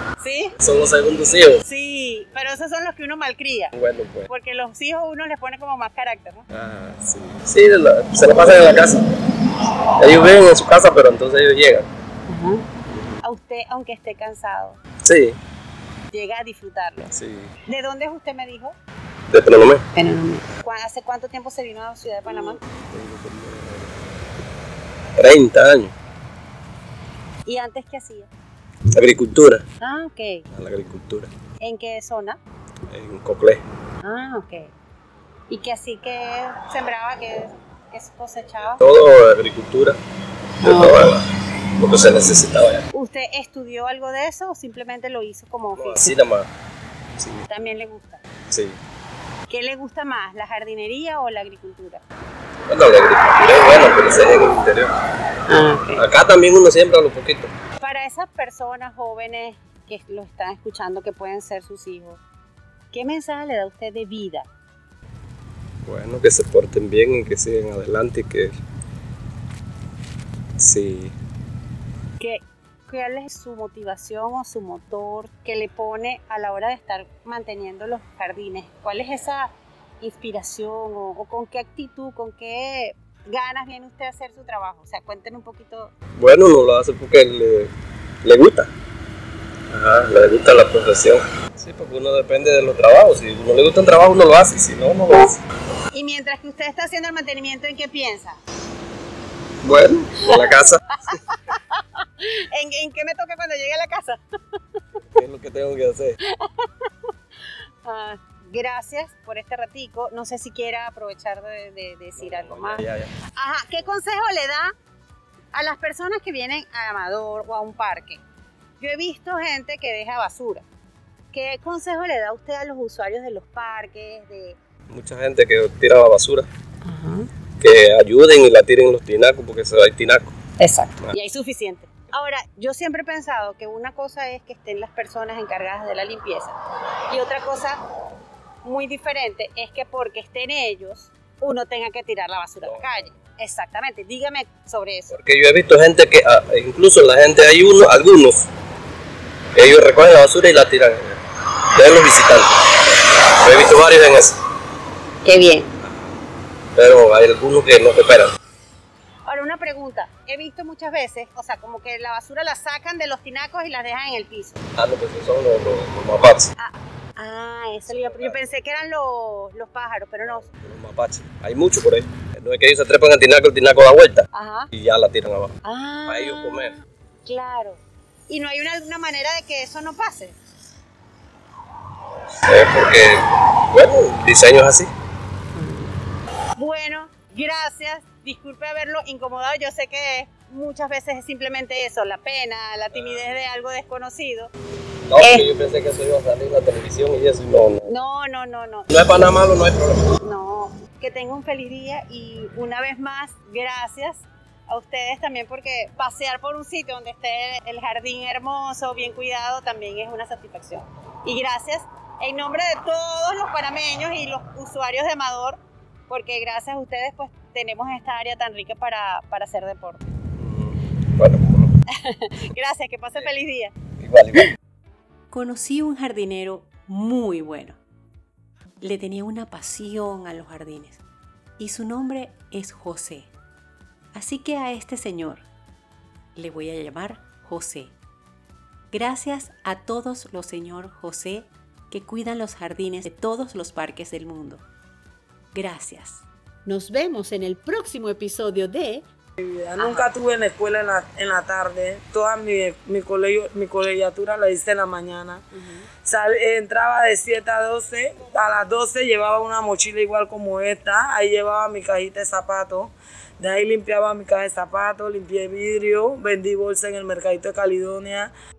¿Sí? Son los segundos hijos. Sí, pero esos son los que uno malcría. Bueno, pues. Porque los hijos uno les pone como más carácter, ¿no? Ah, sí. Sí, de la- se la pasan en la casa. Ellos viven en su casa, pero entonces ellos llegan. A usted, aunque esté cansado, Sí, llega a disfrutarlo. sí. ¿De dónde es usted, me dijo? De Penonomé. ¿Cu- ¿Hace cuánto tiempo se vino a Ciudad de Panamá? 30 años. ¿Y antes qué hacía? Agricultura. Ah, ok. A la agricultura. ¿En qué zona? En Coclé. Ah, ok. ¿Y que así que sembraba, que, que cosechaba? Todo agricultura. De todo la- lo que se necesitaba ya. ¿Usted estudió algo de eso o simplemente lo hizo como No, oficio? Así nada más. Sí, También le gusta. sí. ¿Qué le gusta más, la jardinería o la agricultura? Bueno, la agricultura es buena, pero ese es en el interior. Acá también uno siembra lo poquito. Para esas personas jóvenes que lo están escuchando, que pueden ser sus hijos, ¿qué mensaje le da usted de vida? Bueno, que se porten bien y que sigan adelante y que... Sí, Que cuál es su motivación o su motor que le pone a la hora de estar manteniendo los jardines. ¿Cuál es esa inspiración o, o con qué actitud, con qué ganas viene usted a hacer su trabajo? O sea, cuéntenos un poquito. Bueno, no lo hace porque le, le gusta. Ajá, le gusta la profesión. Sí, porque uno depende de los trabajos. Si uno le gusta un trabajo, uno lo hace. Si no, no lo hace. Y mientras que usted está haciendo el mantenimiento, ¿en qué piensa? Bueno, en la casa. ¿En, en qué me toca cuando llegue a la casa? ¿Qué es lo que tengo que hacer? Ah, gracias por este ratico. No sé si quiera aprovechar de, de- de decir algo más. Ya, ya, ya. Ajá, ¿qué consejo le da a las personas que vienen a Amador o a un parque? Yo he visto gente que deja basura. ¿Qué consejo le da usted a los usuarios de los parques? De... Mucha gente que tiraba basura, Ajá. que ayuden y la tiren en los tinacos porque se va el tinaco. Exacto. Y hay suficiente. Ahora, yo siempre he pensado que una cosa es que estén las personas encargadas de la limpieza y otra cosa muy diferente es que porque estén ellos, uno tenga que tirar la basura a la calle. Exactamente, dígame sobre eso. Porque yo he visto gente que, ah, incluso la gente, hay uno, algunos, ellos recogen la basura y la tiran de los visitantes. Yo he visto varios en eso, Qué bien. pero hay algunos que no esperan. Ahora, una pregunta. He visto muchas veces, o sea, como que la basura la sacan de los tinacos y las dejan en el piso. Ah, no, pues esos son los, los, los mapaches. Ah, eso lo iba a- Yo pensé que eran los, los pájaros, pero no. Los mapaches. Hay muchos por ahí. No es que ellos se trepan al tinaco, el tinaco da vuelta Ajá. y ya la tiran abajo. Ah. Para ellos comer. Claro. Y no hay una, alguna manera de que eso no pase. Es porque, bueno, el diseño es así. Bueno, gracias. Disculpe haberlo incomodado. Yo sé que muchas veces es simplemente eso, la pena, la timidez de algo desconocido. No, porque yo pensé que eso iba a salir en la televisión y eso. y No, no. No, no, no, no. No es para nada malo, no hay problema. No, que tenga un feliz día y una vez más, gracias a ustedes también porque pasear por un sitio donde esté el jardín hermoso, bien cuidado, también es una satisfacción. Y gracias en nombre de todos los panameños y los usuarios de Amador, porque gracias a ustedes pues tenemos esta área tan rica para, para hacer deporte. Bueno, Gracias, que pase feliz día. igual, igual. conocí un jardinero muy bueno. Le tenía una pasión a los jardines y su nombre es José. Así que a este señor le voy a llamar José. Gracias a todos los señor José que cuidan los jardines de todos los parques del mundo. Gracias. Nos vemos en el próximo episodio de Ya Nunca tuve en la escuela en la, en la tarde. Toda mi, mi, colegio, mi colegiatura la hice en la mañana. Sal- entraba de 7 a 12. A las 12 llevaba una mochila igual como esta. Ahí llevaba mi cajita de zapatos. De ahí limpiaba mi caja de zapatos, limpié vidrio, vendí bolsa en el mercadito de Caledonia.